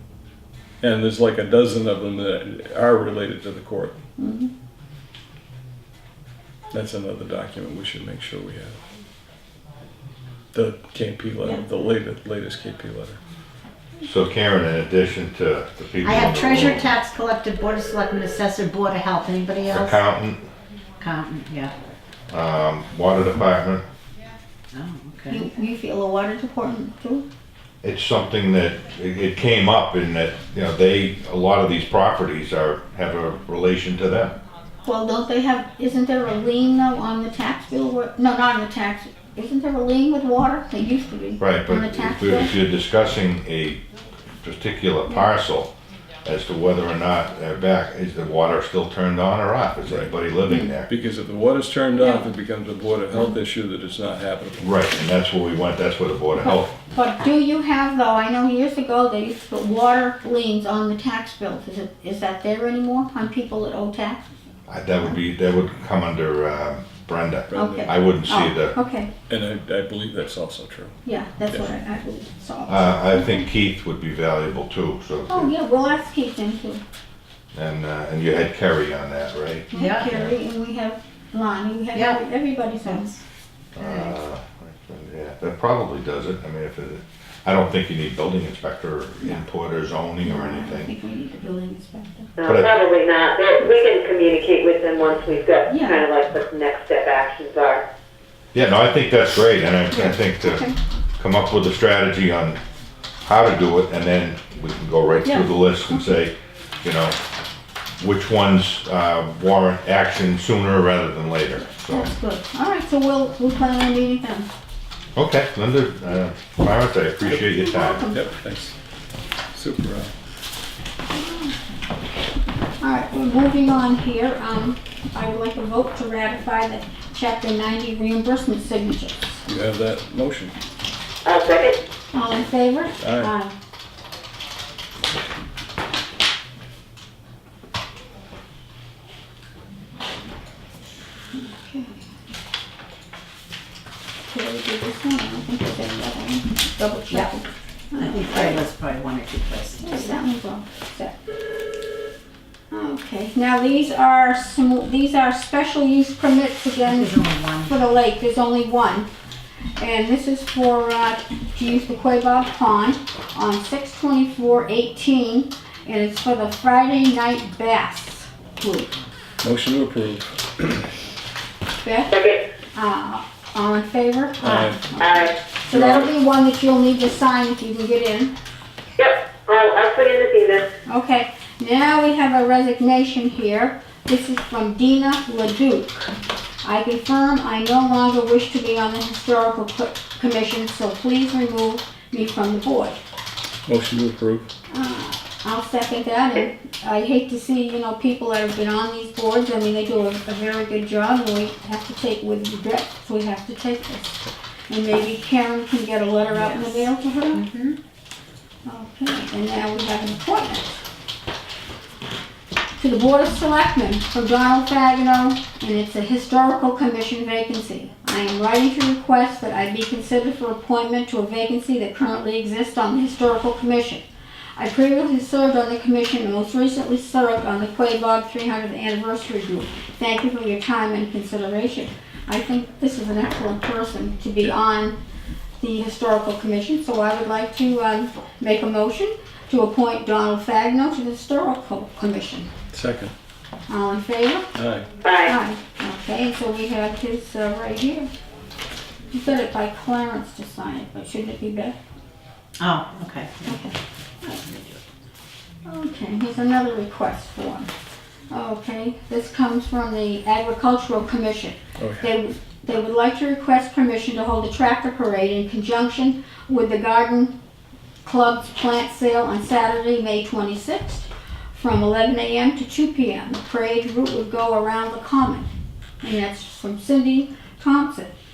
And there's like a dozen of them that are related to the court. Mm-hmm. That's another document we should make sure we have. The KP letter, the latest, latest KP letter. So Karen, in addition to the people. I in have the treasurer, room, tax collector, board of selectmen, assessor, board of health, anybody else? Accountant, Accountant, yeah, um, water department, oh, okay. You, you feel the water's important too? it's something that, it, it came up in that, you know, they, a lot of these properties are, have a relation to them. Well, don't they have, isn't there a lien though on the tax bill? where- No, not on the tax, isn't there a lien with water? There used to be. Right, On but the tax if we- bill. if you're discussing a particular parcel as to whether or not they're back, is the water still turned on or off? Is anybody living there? Because if the water's turned off, it becomes a Board of Health issue that is not habitable. Right, and that's where we went, that's where the Board of Health, But do you have though, I know years ago they used to put water liens on the tax bills. Is it, is that there anymore on people that owe tax? I- that would be, that would come under um, Brenda. Brenda. Okay. I wouldn't see Oh, the Okay, And I, I believe that's also true. yeah, that's what I, I believe, so. Uh, I think Keith would be valuable too, so, Oh, yeah, we'll ask Keith then too. and, uh, and you had Kerry on that, right? We have Gary and we have Lonnie, we have Yeah. every- everybody's on. Uh, Yeah, that probably does it, I mean, if it, I don't think you need building inspector input or zoning or I anything. think we need a building inspector. No, But I- probably not. But We can communicate with them once we've got Yeah. kind of like what the next step actions are. Yeah, no, I think that's great, and I, I think Okay. to come up with a strategy on how to do it, and then we can go right Yeah. through the list and say, you know, which ones, uh, warrant action sooner rather than later, so. That's good. All right, so we'll, we'll plan on meeting then. Okay, Linda, uh, Clarence, I appreciate your You're time. welcome. Yep, thanks. Super. uh, All right, we're moving on here. Um, I would like a vote to ratify the chapter ninety reimbursement signatures. You have that motion. I'll second. All in favor? Aye. Okay. Okay, we did this one. I don't think there's any other one. Double check. I think there was probably one or two places. Yes, that one's all set. Okay, now these are some, these are special use permits again There's only one. for the lake, there's only one. And this is for, uh, to use the Quabog Pond on six twenty-four eighteen, and it's for the Friday Night Bass Group. Motion to approve. Beth, Second. uh, all in favor? Aye. Aye. So that'll be one that you'll need to sign if you can get in. Yep. I'll, I'll put in this evening. Okay, now we have a resignation here. This is from Dina Leduc. I confirm I no longer wish to be on the Historical Co- Commission, so please remove me from the board. Motion to approve. I'll second that, and I hate to see, you know, people that have been on these boards, I mean, they do a, a very good job, and we have to take with regret, we have to take this. And maybe Karen can get a letter out in the mail to her? Okay, and now we have an appointment. To the Board of Selectmen from Donald Fagino, and it's a Historical Commission vacancy. I am writing to request that I be considered for appointment to a vacancy that currently exists on the Historical Commission. I previously served on the commission and most recently served on the Quabog 300th Anniversary Group. Thank you for your time and consideration. I think this is an excellent person to be on the Historical Commission, so I would like to um, make a motion to appoint Donald Fagno to the Historical Commission. Second. All in favor? Aye. Aye. Aye. Okay, so we have his uh, right here. You said it by Clarence to sign it, but shouldn't it be Beth? Oh, okay. Okay, here's another request form. Okay, this comes from the Agricultural Commission. Okay. They, they would like to request permission to hold a tractor parade in conjunction with the garden club's plant sale on Saturday, May 26th, from 11 a.m. to 2 p.m. The parade route would go around the common, and that's from Cindy Thompson.